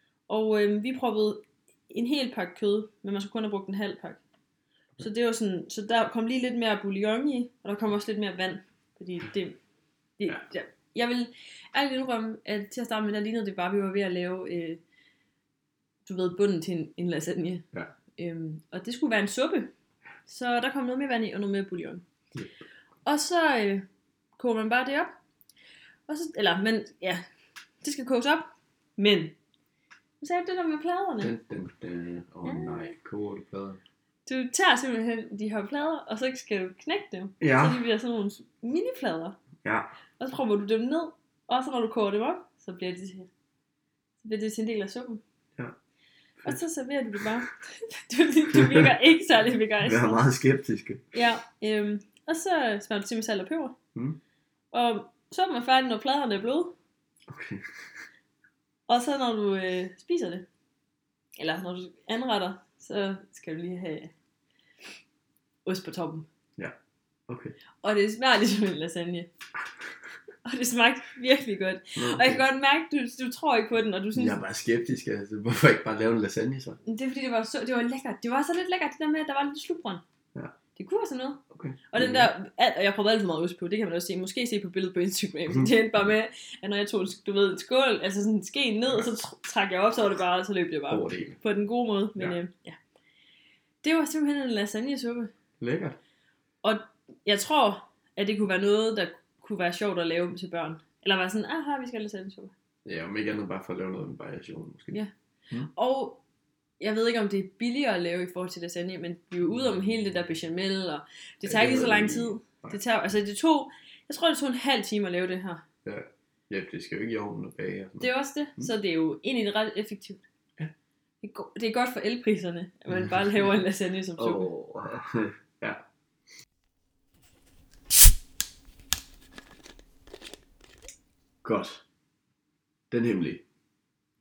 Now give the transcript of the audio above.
Og øh, vi prøvede en hel pakke kød, men man skulle kun have brugt en halv pakke. Så det var sådan, så der kom lige lidt mere bouillon i, og der kom også lidt mere vand, fordi det, det ja. Ja. jeg, jeg vil ærligt indrømme, at til at starte med, der lignede det bare, at vi var ved at lave, øh, du ved, bunden til en, en lasagne. Ja. Øhm, og det skulle være en suppe, så der kom noget mere vand i, og noget mere bouillon. Ja. Og så øh, koger man bare det op, og så, eller, men ja, det skal koges op, men, så sagde du det der med pladerne. Den, den, den. Åh oh, nej, koger du plader? Du tager simpelthen de her plader, og så skal du knække dem. Ja. Så de bliver sådan nogle miniplader. Ja. Og så prøver du dem ned, og så når du koger dem op, så bliver det til, så bliver det til en del af suppen. Ja. Og så serverer du det bare. du, du virker ikke særlig Vær begejstret. meget skeptiske. Ja, øhm, og så smager du til med salt og peber. Mm. Og suppen er færdig, når pladerne er bløde. Okay. Og så når du øh, spiser det, eller når du anretter, så skal du lige have ost på toppen. Okay. Og det smager ligesom en lasagne. Og det smagte virkelig godt. Nå, Og jeg kan godt mærke, du, du tror ikke på den, og du synes, Jeg er bare skeptisk, altså. Hvorfor ikke bare lave en lasagne så? Men Det er fordi, det var, så, det var lækkert. Det var så lidt lækkert, det der med, at der var lidt slutbrønd. Ja. Det kunne være sådan noget. Okay. Og den der, alt, og jeg prøvede alt for meget ost på, det kan man også se. Måske se på billedet på Instagram. Mhm. Mm. Det endte bare med, at når jeg tog, en sk- du ved, en skål, altså sådan en ske ned, og så tr- trak jeg op, så var det bare, så løb det bare. Over det hele. På den gode måde, men Ja. ja. Øh, ja. Det var simpelthen en lasagnesuppe. Lækkert. Jeg tror, at det kunne være noget, der kunne være sjovt at lave til børn. Eller var sådan, aha, vi skal have lasagnesuppe. Ja, om ikke andet bare for at lave noget med variation, måske. Ja. Og jeg ved ikke, om det er billigere at lave i forhold til lasagne, men vi er jo ude om hele det der bechamel, og Mm. det tager ikke lige så lang tid. Det tager, altså det tog, jeg tror det tog en halv time at lave det her. Ja, det skal jo ikke i ovnen og bage. Og sådan Det er også det, så det er jo egentlig ret effektivt. Ja. Det er go- det er godt for elpriserne, at man bare laver en lasagne som suppe. noget. Åh, ja. Godt. Den hemmelige.